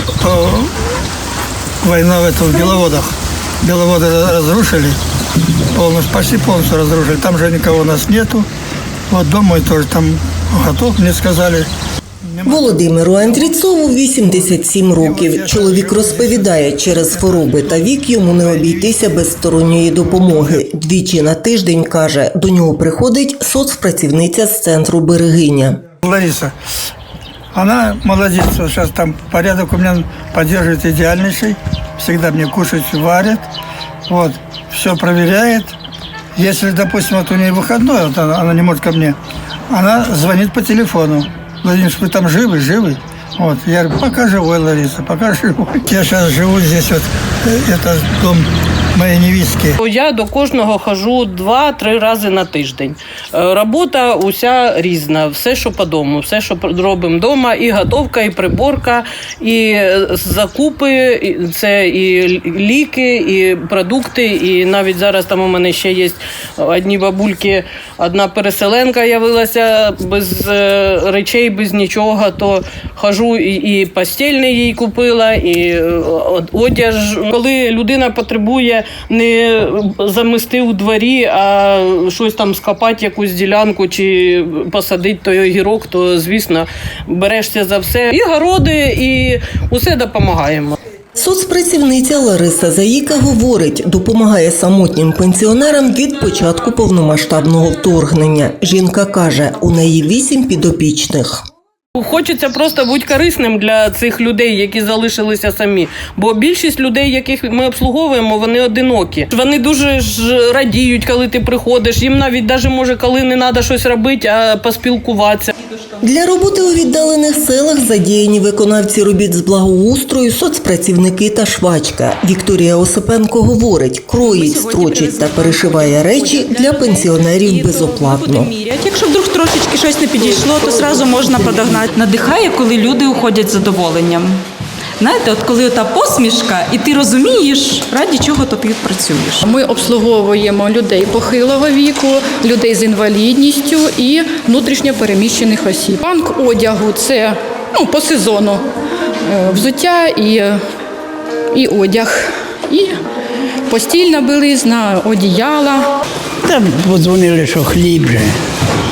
война в этом в Беловодах. Беловоды разрушили, полностью, почти полностью разрушили. Там же никого у нас нету. Вот дом мой тоже там готов, мне сказали. Володимиру Андріцову 87 років. Чоловік розповідає, через хвороби та вік йому не обійтися без сторонньої допомоги. Двічі на тиждень каже, до нього приходить соцпрацівниця з центру Берегиня. Лариса, она молодец, вот сейчас там порядок у меня поддерживает идеальнейший, всегда мне кушать варит, вот, все проверяет. Если, допустим, вот у нее выходной, вот она, она не может ко мне, она звонит по телефону. Владимир, вы там живы, живы? Вот, я говорю, пока живой, Лариса, пока живой. Я сейчас живу здесь, вот, это дом моей невестки. Я до кожного хожу два-три рази на тиждень. Е, Робота уся різна, все, що по дому, все, що робимо вдома, і готовка, і приборка, і е, закупи, це і ліки, і продукти. І навіть зараз там у мене ще є одні бабульки, одна переселенка явилася без е, речей, без нічого. То хожу і, і їй купила, і одяг. Коли людина потребує не замести у дворі, а щось там скопати, якусь ділянку чи посадити той огірок, то звісно берешся за все. І городи, і усе допомагаємо. Соцпрацівниця Лариса Заїка говорить, допомагає самотнім пенсіонерам від початку повномасштабного вторгнення. Жінка каже, у неї вісім підопічних. Хочеться просто бути корисним для цих людей, які залишилися самі. Бо більшість людей, яких ми обслуговуємо, вони одинокі. Вони дуже ж радіють, коли ти приходиш. Їм навіть даже може, коли не треба щось робити, а поспілкуватися. Для роботи у віддалених селах задіяні виконавці робіт з благоустрою, соцпрацівники та швачка. Вікторія Осипенко говорить, кроїть, строчить та перешиває речі для пенсіонерів безоплатно. Якщо вдруг трошечки щось не підійшло, то зразу можна подогнати. Надихає, коли люди уходять з задоволенням. Знаєте, от коли та посмішка, і ти розумієш, раді чого то ти працюєш. Ми обслуговуємо людей похилого віку, людей з інвалідністю і внутрішньо переміщених осіб. Банк одягу це ну, по сезону Е, взуття і, і одяг, і постільна білизна, одіяла. Там подзвонили, що хліб же